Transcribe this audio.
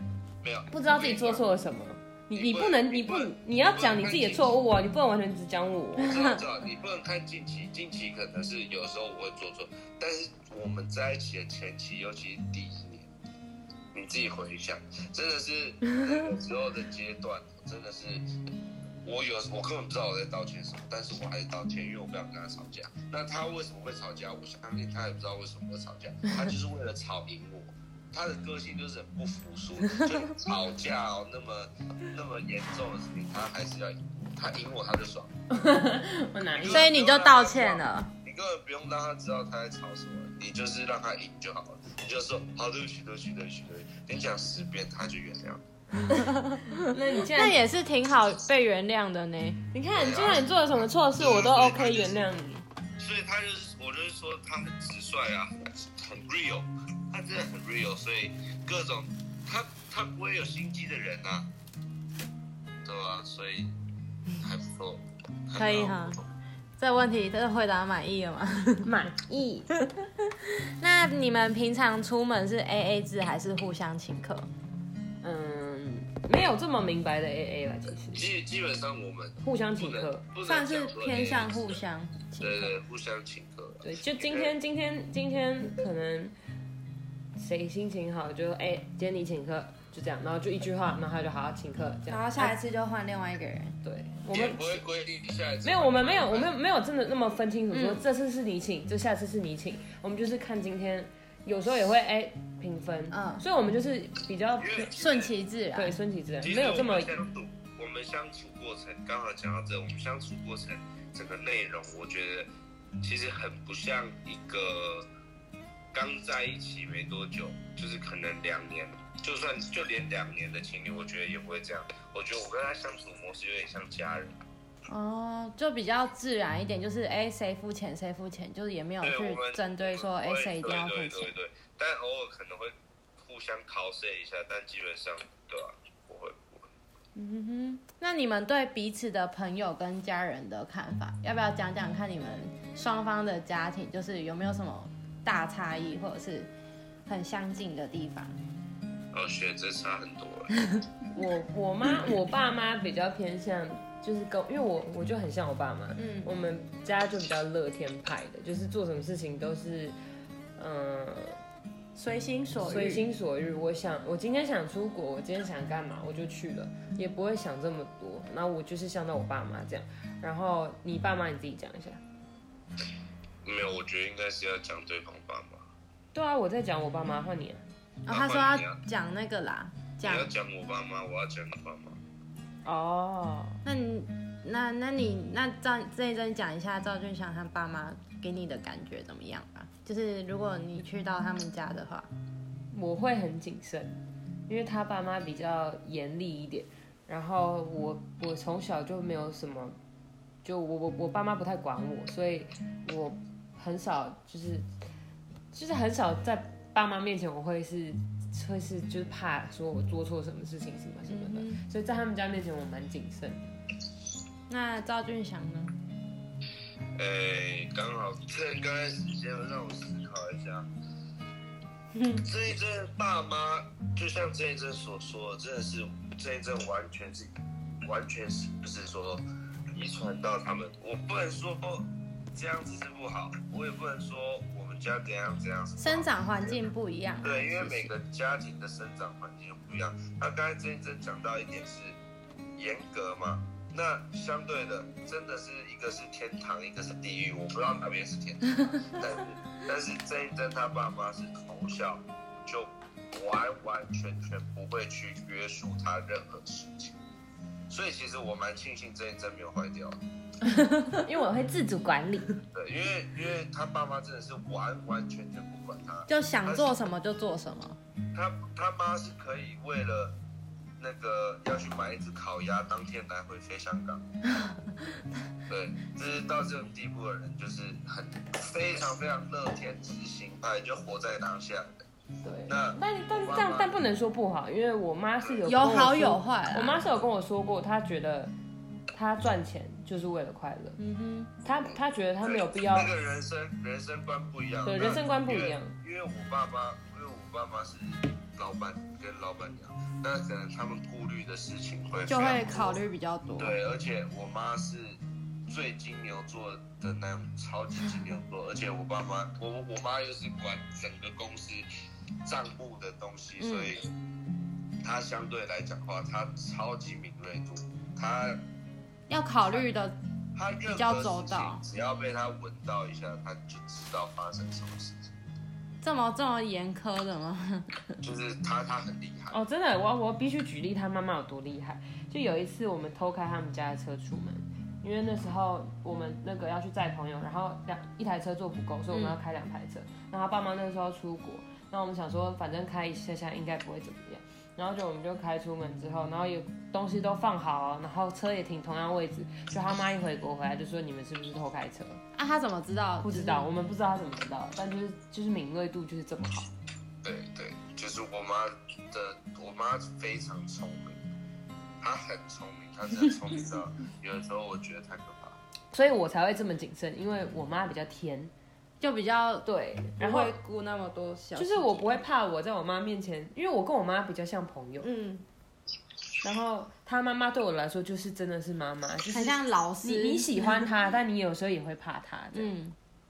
没有不知道自己做错了什么。你你你不不能，能你不你不能你要讲你自己的错误哦，你不能完全只讲我。我知道，知道，你不能看近期，近期可能是有时候我会做错，但是我们在一起的前期，尤其是第一年，你自己回想，真的是那个时候的阶段，真的是我有我根本不知道我在道歉什么，但是我还是道歉，因为我不想跟他吵架。那他为什么会吵架？我相信他也不知道为什么会吵架，他就是为了吵赢我。他的个性就是很不服输，就吵架哦，那么那么严重的事情，他还是要赢我，他赢我他就爽。 我哪嗯一所以你就道歉了。你根本不用让他知道他在吵什么，你就是让他赢就好了。你就说好，对不起，对不起，对不起，对不起，你讲十遍他就原谅。那你现那在也是挺好被原谅的呢。你看，就算你做了什么错事，我都 OK 原谅你。所以他就是，我就是说他很直率啊，很 real，他 真的很 real，所以各种他他不会有心机的人啊，对吧、所以还不错，还蛮可以哈这问题这回答满意了吗？ 满意。那你们平常出门是 A A 制还是互相请客？嗯，没有这么明白的 AA 了，其实基基本上我们互相不请客能。不能算是讲说偏向 AA 互相请对客。对，互相请客啊。对，就今天，今天，今天可能谁心情好就哎、今天你请客，就这样，然后就一句话，然后他就好请客，这样。然后下一次就换另外一个人。对，我也们不会规定下一次没有，还我们没有，还我们没有真的那么分清楚说嗯这次是你请，这下次是你请，我们就是看今天有时候也会哎平分，嗯所以我们就是比较因为顺其自然。对顺其自然其，实没有这么我们相处，我们相处过程刚好讲到这，我们相处过程整个内容，我觉得其实很不像一个刚在一起没多久，就是可能两年，就算就连两年的情侣，我觉得也不会这样。我觉得我跟他相处模式有点像家人，哦，就比较自然一点，就是哎谁付钱谁付钱，就是也没有对我去们针对说哎谁一定要付对对对钱。对，但偶尔可能会互相 cos 一下，但基本上对吧、不会不会。嗯哼，那你们对彼此的朋友跟家人的看法，要不要讲讲看你们双嗯方的家庭，就是有没有什么大差异，或者是很相近的地方？哦，选择差很多了。 我我妈我爸妈比较偏向就是跟，因为我我就很像我爸妈，嗯我们家就比较乐天派的，就是做什么事情都是，嗯、随心所随心所欲。我想，我今天想出国，我今天想干嘛，我就去了，也不会想这么多。那我就是像到我爸妈这样。然后你爸妈你自己讲一下。没有，我觉得应该是要讲对方爸妈。对啊，我在讲我爸妈，换你啊。哦，他说要讲那个啦，你讲要讲我爸妈，我要讲你爸妈。哦，那你那那你那赵这一阵讲一下赵俊祥他爸妈给你的感觉怎么样吧？就是如果你去到他们家的话，我会很谨慎，因为他爸妈比较严厉一点。然后我我从小就没有什么，就我我我爸妈不太管我，所以我很少就是就是很少在爸妈面前我会是会是就是怕说我做错什么事情什么什嗯么的，所以在他们家面前我蛮谨慎的。那赵俊祥呢？哎，刚好这刚开始先让我思考一下。嗯这一阵爸妈，就像这一阵所说的，真的是这一阵完全是，完全是不是说遗传到他们？我不能说这样子是不好，我也不能说我们家怎样怎样是不好生长环境不一样啊，对，因为其实每个家庭的生长环境不一样。他刚才真正讲到一点是严格嘛，那相对的，真的是一个是天堂，一个是地狱，我不知道哪边是天堂啊，但是但是这一真他爸妈是从小就完完全全不会去约束他任何事情。所以其实我蛮庆幸这一针没有坏掉，因为我会自主管理，对，因为因为他爸妈真的是完完全全不管他，就想做什么就做什么。他他妈是可以为了那个要去买一只烤鸭，当天来回飞香 港。对，就是到这种地步的人，就是很非常非常乐天执行派，就活在当下的。对。那但但是这样，但不能说不好，因为我妈是有有跟我好说有坏啊我妈是有跟我说过，她觉得她赚钱就是为了快乐，嗯她她觉得她没有必要那。个人生人生观不一样，对那人生观不一样因为。因为我爸妈，因为我爸妈是老板跟老板娘，那可能他们顾虑的事情会哼，非就常会多考虑比较多。对，而且我妈是最金牛座的那种超级金牛座，而且我爸妈，我我妈又是管整个公司账目的东西，嗯所以她相对来讲的话，她超级敏锐度，她要考虑的，她任比较何周事到情只要被她闻到一下，她就知道发生什么事情，这么这么严苛的吗？ 就是她她很厉害。哦，真的，我我必须举例她妈妈有多厉害。就有一次我们偷开他们家的车出门，因为那时候我们那个要去载朋友，然后两一台车坐不够，所以我们要开两台车。然后他爸妈那个时候要出国，那我们想说反正开一下下应该不会怎么样。然后就我们就开出门之后，然后也东西都放好、哦，然后车也停同样位置。就他妈一回国回来就说你们是不是偷开车？啊，他怎么知道？不知道，，我们不知道他怎么知道的，但就是就是敏锐度就是这么嗯好。对对，就是我妈的，我妈非常聪明，她很聪明，她真的聪明到有的时候我觉得太可怕。所以我才会这么谨慎，因为我妈比较甜，就比较对，然不后会顾那么多小，就是我不，会怕我在我妈面前，因为我跟我妈比较像朋友，嗯，然后她妈妈对我来说就是真的是妈妈，就是很像老你师。你喜 欢她，但你有时候也会怕她，嗯，嗯，